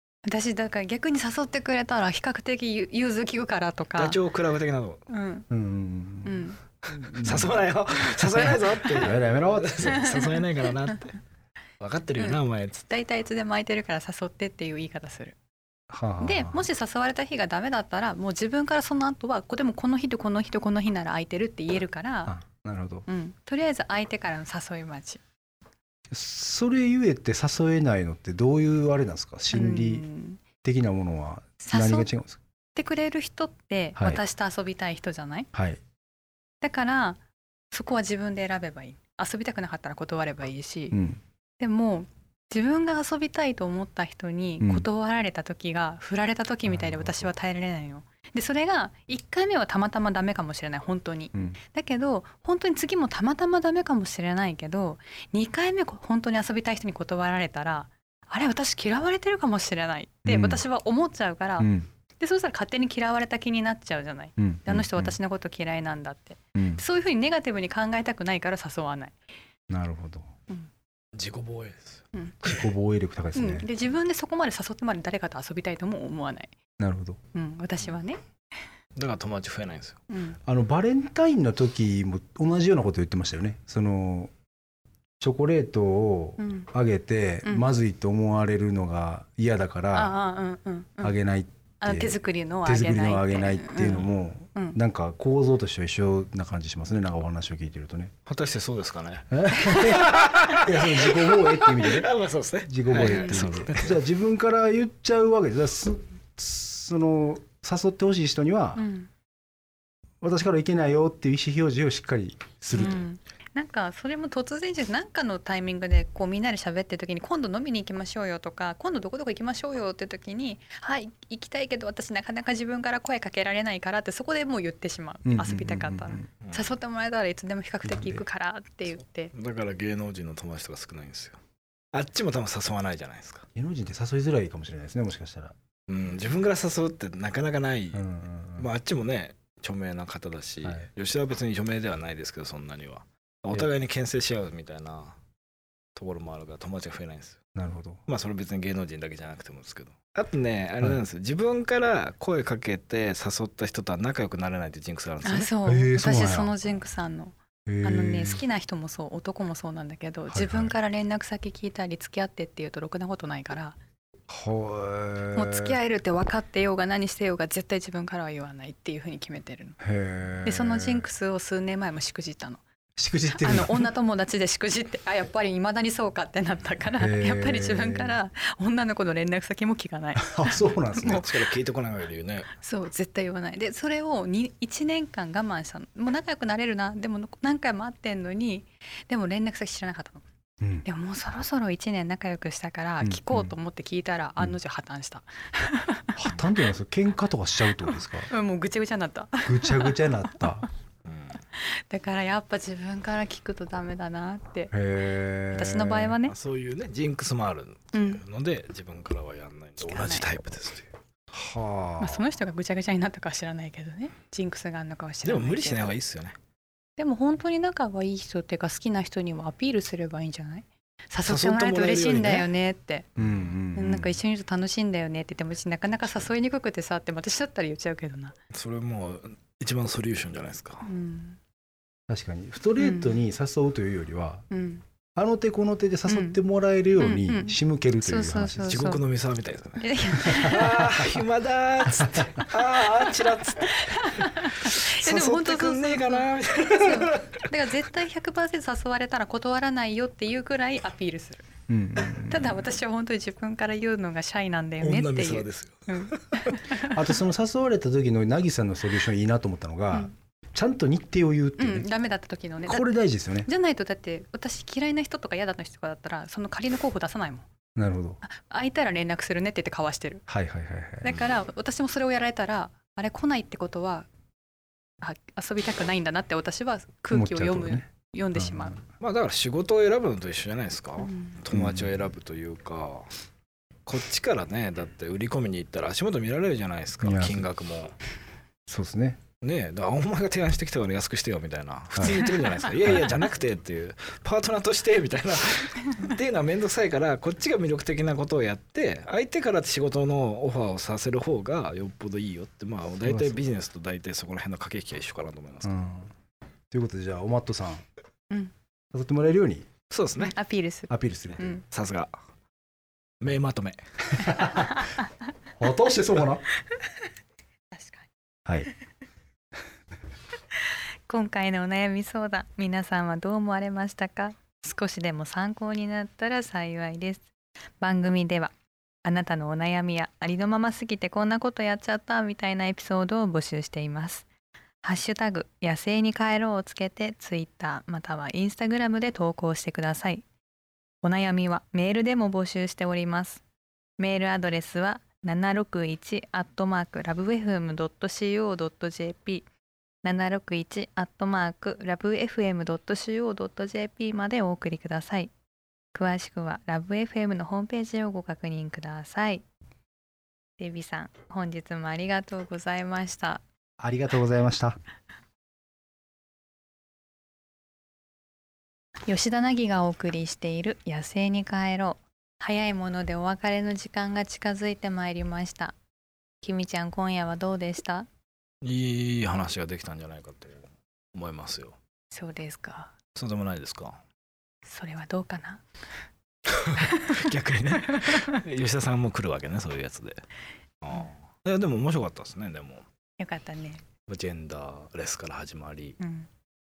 私だから逆に誘ってくれたら比較的ゆ融通きくからとかダチョウクラブ的なのうんうんうん誘わないよ誘えないぞって やめろやめろってそう 誘えないからなって分かってるよな、お前っつって大体いつでも空いてるから誘ってっていう言い方するはあでもし誘われた日がダメだったらもう自分からその後はこでもこの日とこの日とこの日なら空いてるって言えるから、あなるほどうん、とりあえず相手からの誘い待ちそれゆえって誘えないのってどういうあれなんですか心う理ん的なものは何が誘違うっんですかてくれる人ってはい私と遊びたい人じゃない、はいだからそこは自分で選べばいい遊びたくなかったら断ればいいし、うんでも自分が遊びたいと思った人にうん断られた時が、振られた時みたいでなるほど私は耐えられないのでそれが1回目はたまたまダメかもしれない本当にうんだけど本当に次もたまたまダメかもしれないけど2回目こ本当に遊びたい人に断られたらあれ私嫌われてるかもしれないってうん私は思っちゃうから、うんでそうしたら勝手に嫌われた気になっちゃうじゃないうんであの人私のこと嫌いなんだってうんそういうふうにネガティブに考えたくないから誘わない、なるほど自己防衛ですようん自己防衛力高いですうんねで自分でそこまで誘ってまで誰かと遊びたいとも思わない、なるほどうん、私はね、だから友達増えないんですようん、あのバレンタインの時も同じようなこと言ってましたよねそのチョコレートをうん、あげてうんまずいと思われるのが嫌だからああうんうんうんあげないあの手作りのをあ手げ作ないりのあげないっていうのもうんうんなんか構造としては一緒な感じしますねなんかお話を聞いてるとね果たしてそうですかねえ いやその自己防衛って意味で ねあまあそうですね自己防衛っていうそのうでじゃあ自分から言っちゃうわけですだからすその誘ってほしい人には、うん私からいけないよっていう意思表示をしっかりすると、うんなんかそれも突然じゃなんかのタイミングでこうみんなで喋ってる時に今度飲みに行きましょうよとか今度どこどこ行きましょうよって時にはい行きたいけど私なかなか自分から声かけられないからってそこでもう言ってしまううん遊びたかったらうんうん誘ってもらえたらいつでも比較的行くからって言ってだから芸能人の友達とか少ないんですよあっちも多分誘わないじゃないですか、芸能人って誘いづらいかもしれないですねもしかしたら、うん、自分から誘うってなかなかない、うんうんうんまあ、あっちもね著名な方だし、はい吉田は別に著名ではないですけどそんなにはお互いに牽制し合うみたいなところもあるから友達が増えないんですよなるほどまあそれ別に芸能人だけじゃなくてもですけどあとねあれなんですよ、自分から声かけて誘った人とは仲良くなれないってジンクスがあるんですよあそう、ねへえそうなん私やそのジンクさんのああのね好きな人もそう男もそうなんだけど、いはい自分から連絡先聞いたり付き合ってっていうとろくなことないから、もう付き合いえるって分かってようが何してようが絶対自分からは言わないっていうふうに決めてるの。でそのジンクススを数年前もしくじったのしくじってるあの女友達でしくじってあやっぱり未だにそうかってなったからへーやっぱり自分から女の子の連絡先も聞かないあそうなんですこっねちから聞いてこないわけで言うねそう絶対言わないでそれをに1年間我慢したのもう仲良くなれるなでも何回も会ってんのにでも連絡先知らなかったのうんでももうそろそろ1年仲良くしたからうん聞こうと思って聞いたらうん案の定破綻した、破綻っていうのはその喧嘩とかしちゃうってことですかうんもうぐちゃぐちゃになったぐちゃぐちゃになったうん だからやっぱ自分から聞くとダメだなってへえ私の場合はねまあ、そういうねジンクスもあるうんので自分からはやんないんで聞かない同じタイプですというはあ、まあ、その人がぐちゃぐちゃになったかは知らないけどねジンクスがあるのかは知でらないけども無理しない方がいいっすよねでも本当に仲がいい人っていうか好きな人にもアピールすればいいんじゃない誘ってもらえると嬉しいんだよねってうんうんうなんか一緒にいると楽しいんだよねって言ってもうちなかなか誘いにくくてさって私だったら言っちゃうけどな、それもう一番ソリューションじゃないですかうん確かにストレートに誘うというよりは、うん、あの手この手で誘ってもらえるよううんうんに仕向けるといそううそう話そでう地す獄の三沢みたいですよ ねいやいやああ暇だーっつってあああちらっ つってやでも誘っ本当てくんねえかなみたいなそうだから絶対100%誘われたら断らないよっていうくらいアピールするうんうんうんただ私は本当に自分から言うのがシャイなんだよね女って三い沢うですようんあとその誘われた時のなぎさんのソリューションいいなと思ったのが、うんちゃんと日程を言うってう、いうんね、ダメだった時のねだこれ大事ですよねじゃないとだって私嫌いな人とか嫌だった人とかだったらその仮の候補出さないもんなるほど。空いたら連絡するねって言って交わしてるはいはいはいはい。だから私もそれをやられたらあれ来ないってことはあ遊びたくないんだなって私は空気を読思っむ、ちゃうってことね読んでしまう、まあだから仕事を選ぶのと一緒じゃないですか、うん友達を選ぶというか、こっちからねだって売り込みに行ったら足元見られるじゃないですかいや金額もそうですね。ねえだからお前が提案してきたから安くしてよみたいな普通に言ってるじゃないですか、い、やいやじゃなくてっていうパートナーとしてみたいなっていうのは面倒くさいからこっちが魅力的なことをやって相手から仕事のオファーをさせる方がよっぽどいいよってまあ大体ビジネスと大体そこら辺の駆け引きは一緒かなと思います、うん。ということでじゃあおまっとさん、うん誘ってもらえるようにそうですねアピールする、アピールする。うん、さすが名まとめ果たしてそう かな。確かにはい。今回のお悩み相談皆さんはどう思われましたか少しでも参考になったら幸いです番組ではあなたのお悩みやありのまますぎてこんなことやっちゃったみたいなエピソードを募集していますハッシュタグ野生に帰ろうをつけてツイッターまたはインスタグラムで投稿してくださいお悩みはメールでも募集しておりますメールアドレスは761アットマークラブ FM.co.jp 761アットマークラブ FM.co.jp までお送りください。詳しくはラブ FM のホームページをご確認ください。デビさん、本日もありがとうございました。ありがとうございました。吉田凪がお送りしている「野生に帰ろう」早いものでお別れの時間が近づいてまいりました。きみちゃん、今夜はどうでしたいい話ができたんじゃないかと思いますよそうですか。そうでもないですかそれはどうかな逆にね吉田さんも来るわけねそういうやつでああいやでも面白かったですねでもよかったね。ジェンダーレスから始まりうん。